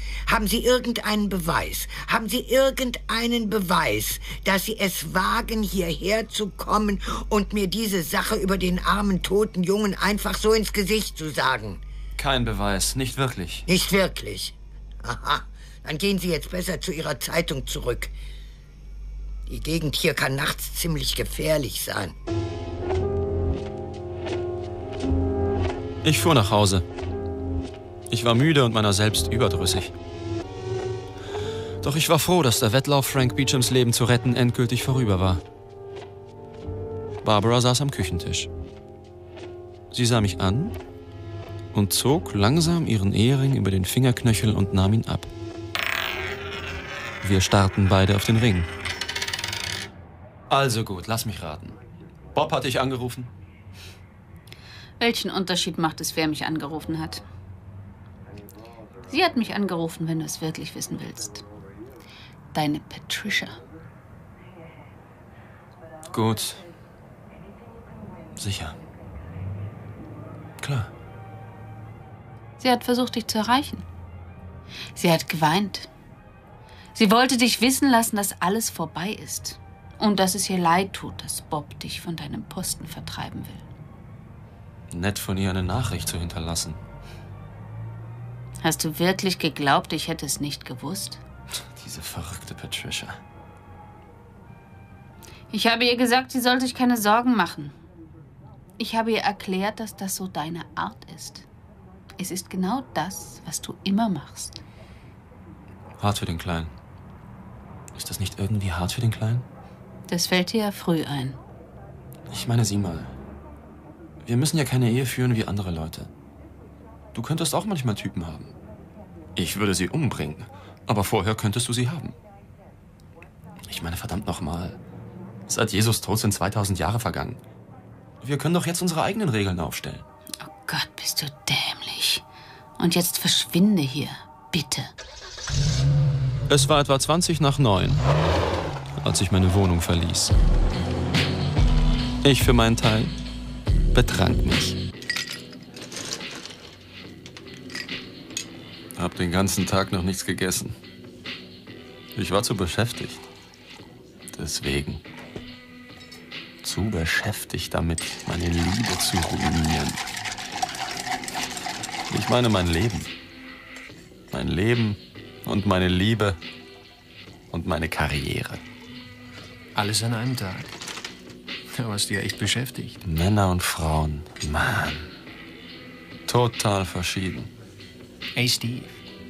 Haben Sie irgendeinen Beweis? Haben Sie irgendeinen Beweis, dass Sie es wagen, hierher zu kommen und mir diese Sache über den armen toten Jungen einfach so ins Gesicht zu sagen? Kein Beweis, nicht wirklich. Nicht wirklich. Aha, dann gehen Sie jetzt besser zu Ihrer Zeitung zurück. Die Gegend hier kann nachts ziemlich gefährlich sein. Ich fuhr nach Hause. Ich war müde und meiner selbst überdrüssig. Doch ich war froh, dass der Wettlauf, Frank Beechams Leben zu retten, endgültig vorüber war. Barbara saß am Küchentisch. Sie sah mich an und zog langsam ihren Ehering über den Fingerknöchel und nahm ihn ab. Wir starrten beide auf den Ring. Also gut, lass mich raten. Bob hat dich angerufen? Welchen Unterschied macht es, wer mich angerufen hat? Sie hat mich angerufen, wenn du es wirklich wissen willst. Deine Patricia. Gut. Sicher. Klar. Sie hat versucht, dich zu erreichen. Sie hat geweint. Sie wollte dich wissen lassen, dass alles vorbei ist. Und dass es ihr leid tut, dass Bob dich von deinem Posten vertreiben will. Nett von ihr eine Nachricht zu hinterlassen. Hast du wirklich geglaubt, ich hätte es nicht gewusst? Diese verrückte Patricia. Ich habe ihr gesagt, sie soll sich keine Sorgen machen. Ich habe ihr erklärt, dass das so deine Art ist. Es ist genau das, was du immer machst. Hart für den Kleinen. Ist das nicht irgendwie hart für den Kleinen? Das fällt dir ja früh ein. Ich meine, sieh mal. Wir müssen ja keine Ehe führen wie andere Leute. Du könntest auch manchmal Typen haben. Ich würde sie umbringen, aber vorher könntest du sie haben. Ich meine, verdammt nochmal. Seit Jesus Tod sind 2000 Jahre vergangen. Wir können doch jetzt unsere eigenen Regeln aufstellen. Oh Gott, bist du dämlich. Und jetzt verschwinde hier, bitte. Es war etwa 20 nach neun, als ich meine Wohnung verließ. Ich für meinen Teil betrank mich. Hab den ganzen Tag noch nichts gegessen. Ich war zu beschäftigt. Deswegen. Zu beschäftigt damit, meine Liebe zu ruinieren. Ich meine mein Leben. Mein Leben und meine Liebe und meine Karriere. Alles an einem Tag. Du ja echt beschäftigt. Männer und Frauen, Mann. Total verschieden. Hey Steve,